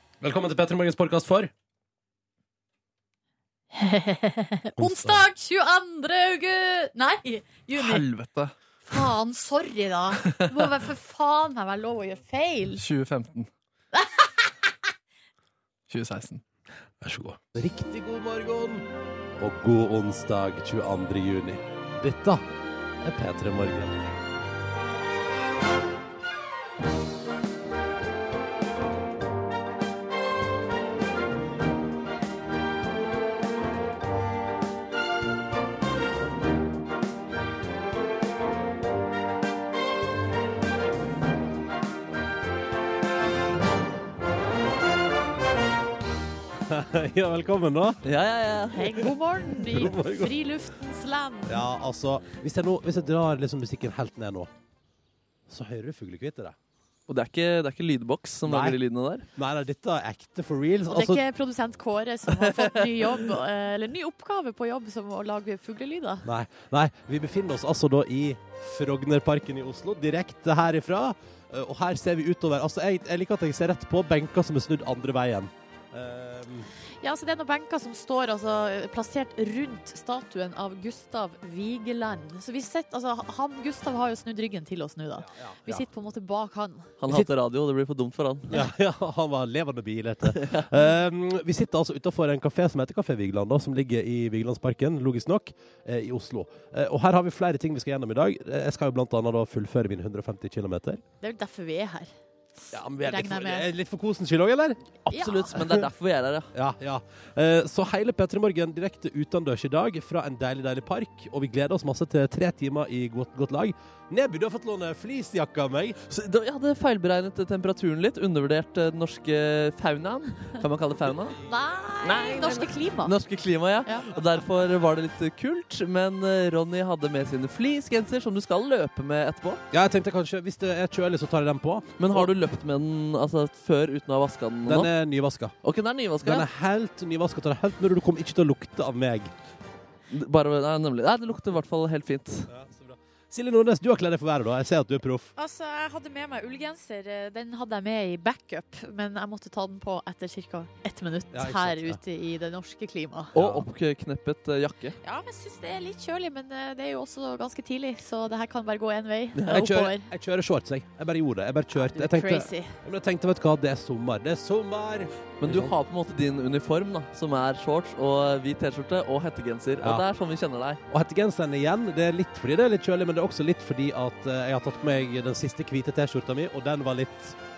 Velkommen til Petter Morgens podkast for Onsdag 22. august Nei, juni. Helvete. Faen, sorry, da. Det må være for faen meg være lov å gjøre feil. 2015. 2016. Vær så god. Riktig god morgen og god onsdag 22. juni. Dette er P3 Morgen. Ja, velkommen, da. Ja, ja, ja. Hei, god morgen i God morgen. friluftens land. Ja, altså Hvis jeg, nå, hvis jeg drar liksom musikken helt ned nå, så hører du fuglekvitteret. Og det er ikke, det er ikke lydboks som Nei. lager de lydene der. Nei, nei, dette er ekte for real. Og det Altså, er ikke produsent Kåre som har fått ny jobb, eh, eller ny oppgave på jobb, som å lage fuglelyder. nei, nei, vi befinner oss altså da i Frognerparken i Oslo, direkte herifra. Eh, Og her ser vi utover. Altså, jeg, jeg liker at jeg ser rett på benker som er snudd andre veien. Ehm, Ja, så Det er noen benker som står altså, plassert rundt statuen av Gustav Vigeland. Så vi sitter, altså, han, Gustav har jo snudd ryggen til oss nå, da. Vi ja. sitter på en måte bak han. Han Vi sitter- hater radio, og det blir for dumt for han. Ja, ja, han var levende bilete. Um, vi sitter altså utafor en kafé som heter Kafé Vigeland, da, som ligger i Vigelandsparken, logisk nok, eh, i Oslo. Eh, og her har vi flere ting vi skal gjennom i dag. Eh, Jeg skal jo blant annet da fullføre min 150 km. Det er jo derfor vi er her. Ja, men vi er litt Regner for, jeg med. eh, litt for kosens skyld òg, eller? Absolutt, men det er derfor vi er her, ja. Ja, ja. Eh, så hele P3 Morgen direkte utendørs i dag fra en deilig, deilig park. Og vi gleder oss masse til tre timer i godt, godt lag. Neby, du har fått låne fleecejakka av meg. Så da- jeg hadde feilberegnet eh, temperaturen litt, undervurdert eh, den norske faunaen. Kan man kalle det fauna? Nei, Nei, nei, norske klima. Norske klima, ja. Ja. Og derfor var det litt kult. Men eh, Ronny hadde med sine fleecegenser, som du skal løpe med etterpå. Ja, jeg tenkte kanskje, Hvis det er kjølig, så tar jeg den på. Men har du løpt med den altså, før uten å ha vaska den? Den nå? er nyvaska. Ok, den er nyvaska. Den ja. er helt nyvaska. Den er helt nydelig. Du kommer ikke til å lukte av meg. Bare, nei, nemlig. Nei, det lukter i hvert fall helt fint. Silje Nordnes, du har kledd deg for været, da. Jeg ser at du er proff. Altså, Jeg hadde med meg ullgenser. eh, Den hadde jeg med i backup, men jeg måtte ta den på etter ca. ett minutt Ja, ikke sant, her ja. ute i det norske klimaet. Og oppkneppet eh, jakke. Ja, men jeg syns det er litt kjølig, men eh, det er jo også ganske tidlig, så det her kan bare gå én vei eh, Jeg kjører, oppover. jeg kjører shorts, jeg. Jeg bare gjorde det. Jeg bare Du kjørte. er Jeg tenkte, crazy. Ja, men jeg tenkte, vet du hva, det er sommer. Det er sommer! Men du har på en måte din uniform, da, som er shorts og hvit T-skjorte og hettegenser. Ja. Og det er sånn vi kjenner deg. Og hettegenseren igjen, det er litt fordi det er litt kjølig, men det er også litt fordi at eh, jeg har tatt på meg den siste hvite T-skjorta mi, og den var litt